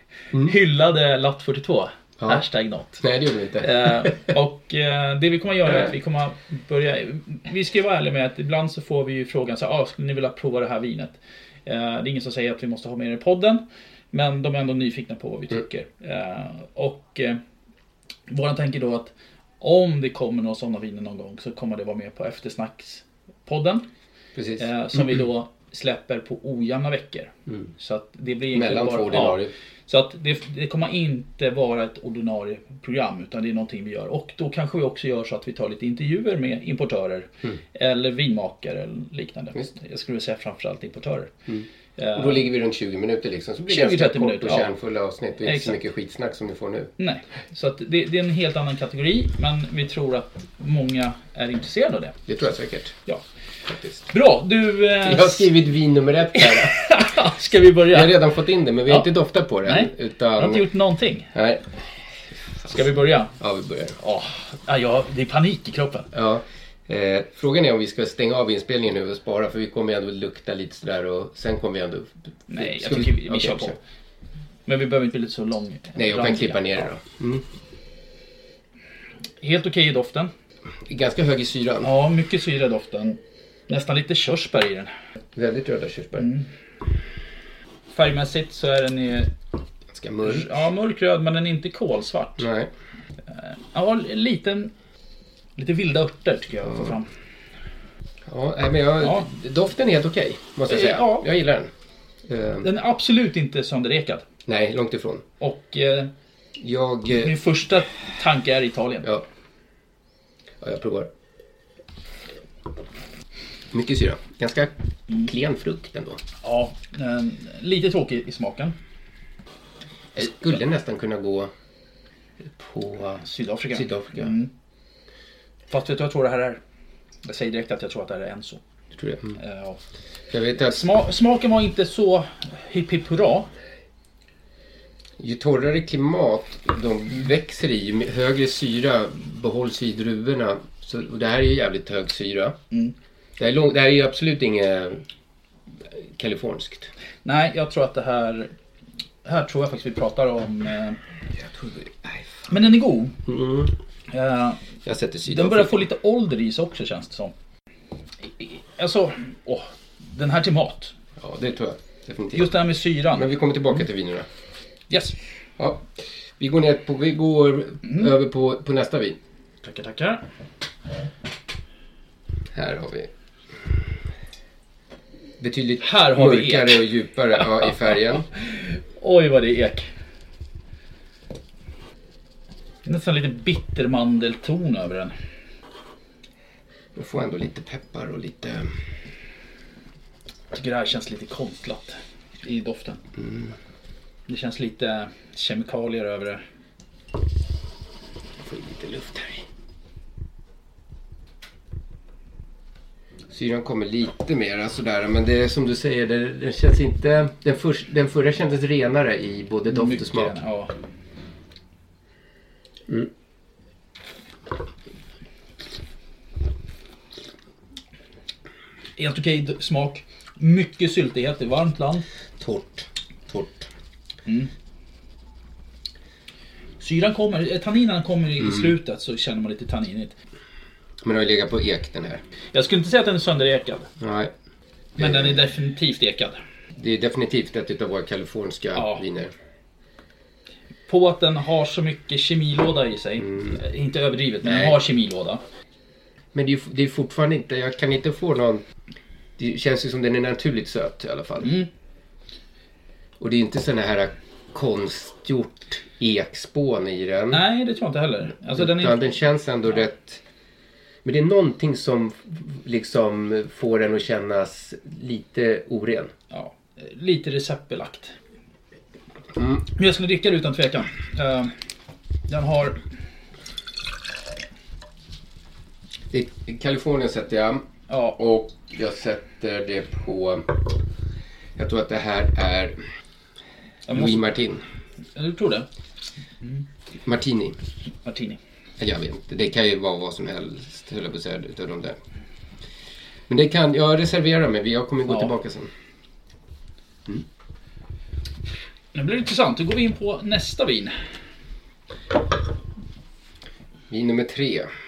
hyllade Latt42. Ja. Hashtag not. Nej, det gjorde vi inte. Eh, och eh, det vi kommer att göra är att vi kommer att börja... Vi ska ju vara ärliga med att ibland så får vi ju frågan så här, ah, skulle ni vilja prova det här vinet? Eh, det är ingen som säger att vi måste ha med det i podden. Men de är ändå nyfikna på vad vi tycker. Eh, och eh, våran tanke då att om det kommer några sådana viner någon gång så kommer det vara med på eftersnackspodden. Precis. Eh, som vi då släpper på ojämna veckor. Så att det blir egentligen Mm. Mellan två bara- ordinarie. Ja, så att det, det kommer inte vara ett ordinarie program utan det är någonting vi gör. Och då kanske vi också gör så att vi tar lite intervjuer med importörer eller vinmakare eller liknande. Mm. Just. Mm. Jag skulle säga framförallt importörer. Och då ligger vi runt 20 minuter liksom. Så blir det 20-30 ganska kort minuter, och ja. kärnfulla avsnitt. Det är inte så Exakt. mycket skitsnack som ni får nu. Nej, så att det, det är en helt annan kategori men vi tror att många är intresserade av det. Det tror jag säkert. Ja. Faktiskt. Bra, du... eh, Jag har skrivit vin nummer ett här. ska vi Jag har börja? redan fått in det, men vi har Ja. inte doftat på det Nej, än, Jag har utan... inte gjort någonting. Nej. Ska vi börja? Ja, vi börjar. Oh, ja, det är panik i kroppen. Ja. Eh, frågan är om vi ska stänga av inspelningen nu och spara för vi kommer ju ändå lukta lite sådär och sen kommer vi ändå... Nej, jag Ska tycker vi, vi Okej, kör på. Men vi behöver inte bli så lång. Nej, jag kan klippa ner det då. Mm. Helt okej i doften. Ganska hög i syran. Ja, mycket syra i doften. Nästan lite körsbär i den. Väldigt röda körsbär. Mm. Färgmässigt så är den ju Ganska mörk. ja, mörkröd men den är inte kolsvart. Nej. Ja, liten, lite vilda örter tycker jag att få Mm. fram. Ja, nej, men jag, Ja. Doften är helt okej, måste jag Eh, säga. ja. Jag gillar den. Eh, Den är absolut inte sönderekad. nej, långt ifrån. Och eh, Jag... eh, min första tanke är Italien. Ja. Ja, jag provar. Mycket syra. Ganska Mm. klen frukt ändå. Ja, eh, lite tråkig i smaken. Jag skulle nästan kunna gå på... Sydafrika. Sydafrika. Mm. Fast vet du, jag tror det här är... Jag säger direkt att jag tror att det här är Enzo. Jag tror det. Mm. Eh, ja. Jag vet att Sma- smaken var inte så hipp hipp hurra. ju torrare klimat de växer i, ju mer- högre syra behålls i druvorna. Så, och det här är ju jävligt hög syra. Mm. Det, här är lång, det här är ju absolut inget eh, kaliforniskt. Nej, jag tror att det här... Här tror jag faktiskt vi pratar om... Eh, Jag, tror, nej, fan. men den är god. Eh, Mm. jag sätter Sydafrika. den börjar få lite ålder i sig också känns det som. I- i- Alltså, åh, den här till mat. Ja, det tror jag definitivt. Just det här med Men syran. vi kommer tillbaka Mm. till vinerna. Yes. Ja, vi går, ner på, vi går Mm. över på, på nästa vin. Tackar, tackar. Här har vi betydligt Här har vi mörkare och djupare ja, i färgen. Oj, vad det är ek. Det är Nästan lite bittermandelton över den. Jag får ändå lite peppar och lite... Jag tycker det här känns lite konstlat i doften. Det känns lite kemikalier över det. Jag får lite luft här i. Syran kommer lite mer sådär. Men det är som du säger, det, det känns inte... Den, förs- den förra kändes renare i både doft och Mycket, smak. Ja. Mm. Helt okej d- smak. Mycket syltighet i varmt land. Torrt. Torrt. Syran kommer, eh, tanninen kommer i slutet så känner man lite tanninigt. Men den har ju legat på ek den här. Jag skulle inte säga att den är sönderekad. Nej. Men den är definitivt ekad. Det är definitivt ett utav våra kaliforniska Ja. viner. På att den har så mycket kemilåda i sig. Eh, Inte överdrivet, men den Nej. har kemilåda. Men det är, ju- det är fortfarande inte... Jag kan inte få någon... Det känns ju som den är naturligt söt i alla fall. Mm. Och det är inte sån här konstgjort ekspån i den. Nej, det tror jag inte heller. Alltså, den Utan är... den känns ändå rätt... Men det är någonting som liksom får den att kännas lite oren. ja, lite receptbelagt. Men jag skulle dricka det utan tvekan. Eh, Den har... I i Kalifornien sätter jag Ja, och jag sätter det på... Jag tror att det här är jag Louis måste... Martin. Du tror det? Martini. Martini. Eller jag vet inte. Det kan ju vara vad som helst, höll jag på att säga, utav de där. Men det kan... Jag reserverar mig. Jag kommer gå Ja. tillbaka sen. Nu blir det intressant. Då går vi in på nästa vin. Vin nummer tre.